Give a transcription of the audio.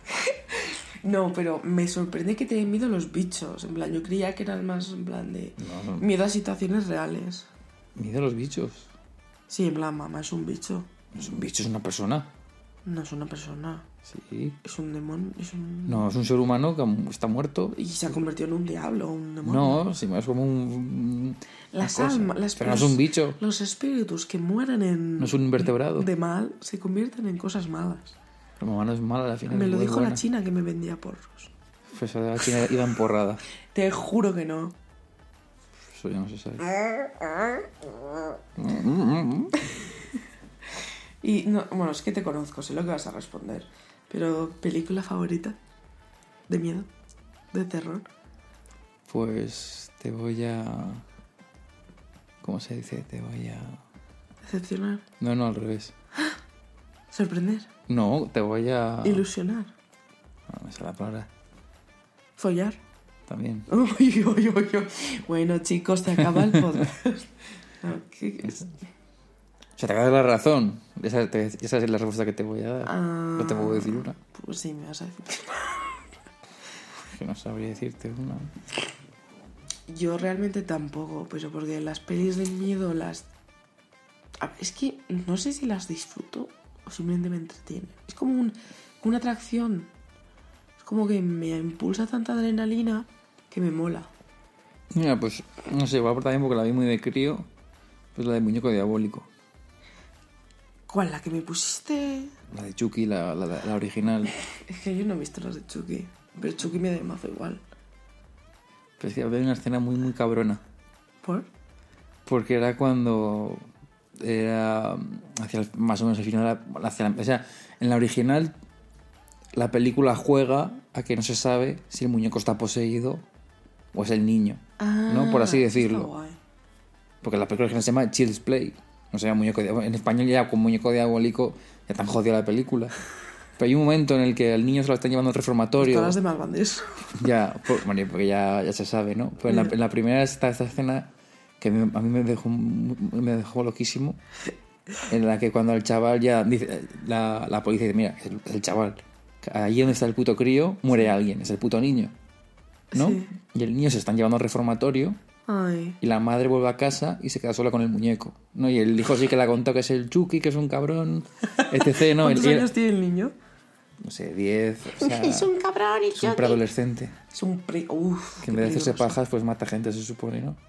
No, pero me sorprende que te den miedo los bichos. En plan, yo creía que eran más en plan de No, no. miedo a situaciones reales. Miedo a los bichos. Sí, en plan, mamá es un bicho. No es un bicho, es una persona. No es una persona. Sí. Es un demonio. Es un... No, es un ser humano que mu- está muerto. Y se ha convertido en un diablo o un demonio. No, sí, es como un. una Las cosa. almas, las Pero no es los- un bicho. Los espíritus que mueren en. No es un invertebrado. De mal se convierten en cosas malas. La mamá no es mala, al final. Me es lo muy dijo buena. la china que me vendía porros. Pues esa de la china iba emporrada. Te juro que no. Eso ya no se sabe. Y no, bueno, es que te conozco, sé lo que vas a responder. Pero, ¿película favorita? ¿De miedo? ¿De terror? Pues te voy a... ¿Cómo se dice? Te voy a... ¿Decepcionar? No, no, al revés. ¿Sorprender? No, te voy a... ¿Ilusionar? No, me sale la palabra ¿Follar? también. Uy, uy, uy, uy. Bueno, chicos, se acaba el podcast. Ah, ¿qué es? O sea, te acabas de la razón. Esa, te- esa es la respuesta que te voy a dar. Ah. No te puedo decir una. Pues sí, me vas a decir. Que no sabría decirte una. Yo realmente tampoco, pero porque las pelis de miedo las... A- Es que no sé si las disfruto o simplemente me entretienen. Es como un- una atracción. Es como que me impulsa tanta adrenalina que me mola. Mira, pues no sé, igual por- también porque la vi muy de crío. Pues la de Muñeco Diabólico. ¿Cuál? ¿La que me pusiste? La de Chucky, la, la, la- la original. Es que yo no he visto las de Chucky. Pero Chucky me da mazo igual. Pero es que había una escena muy, muy cabrona. ¿Por? Porque era cuando. Era. mm, Hacia el- más o menos el final. hacia la- o sea, en la original. La película juega a que no se sabe si el muñeco está poseído o es el niño. ¿No? Por así Ah, está decirlo. guay. Porque la película original se llama Child's Play. No se llama muñeco diabólico. En español ya con muñeco diabólico ya tan jodido la película. Pero hay un momento en el que al niño se lo están llevando al reformatorio. Pues Todas las de Malvandés. Ya, por- bueno, porque ya, ya se sabe, ¿no? Pero en la, en la primera está esta escena que a mí, a mí me, dejó, mu- me dejó loquísimo. En la que cuando el chaval ya dice, la, la policía dice, mira, el, el chaval, ahí donde está el puto crío, muere alguien, es el puto niño. ¿No? Sí. Y el niño se están llevando al reformatorio Ay. y la madre vuelve a casa y se queda sola con el muñeco. ¿no? Y el hijo sí que le ha contado que es el Chucky, que es un cabrón, etc. ¿no? ¿Cuántos Y él- años tiene el niño? no sé, 10, o sea, es un cabrón y preadolescente. Es un pri... Uf. Que qué en vez de hacerse peligroso. pajas, pues mata gente, se supone, ¿no?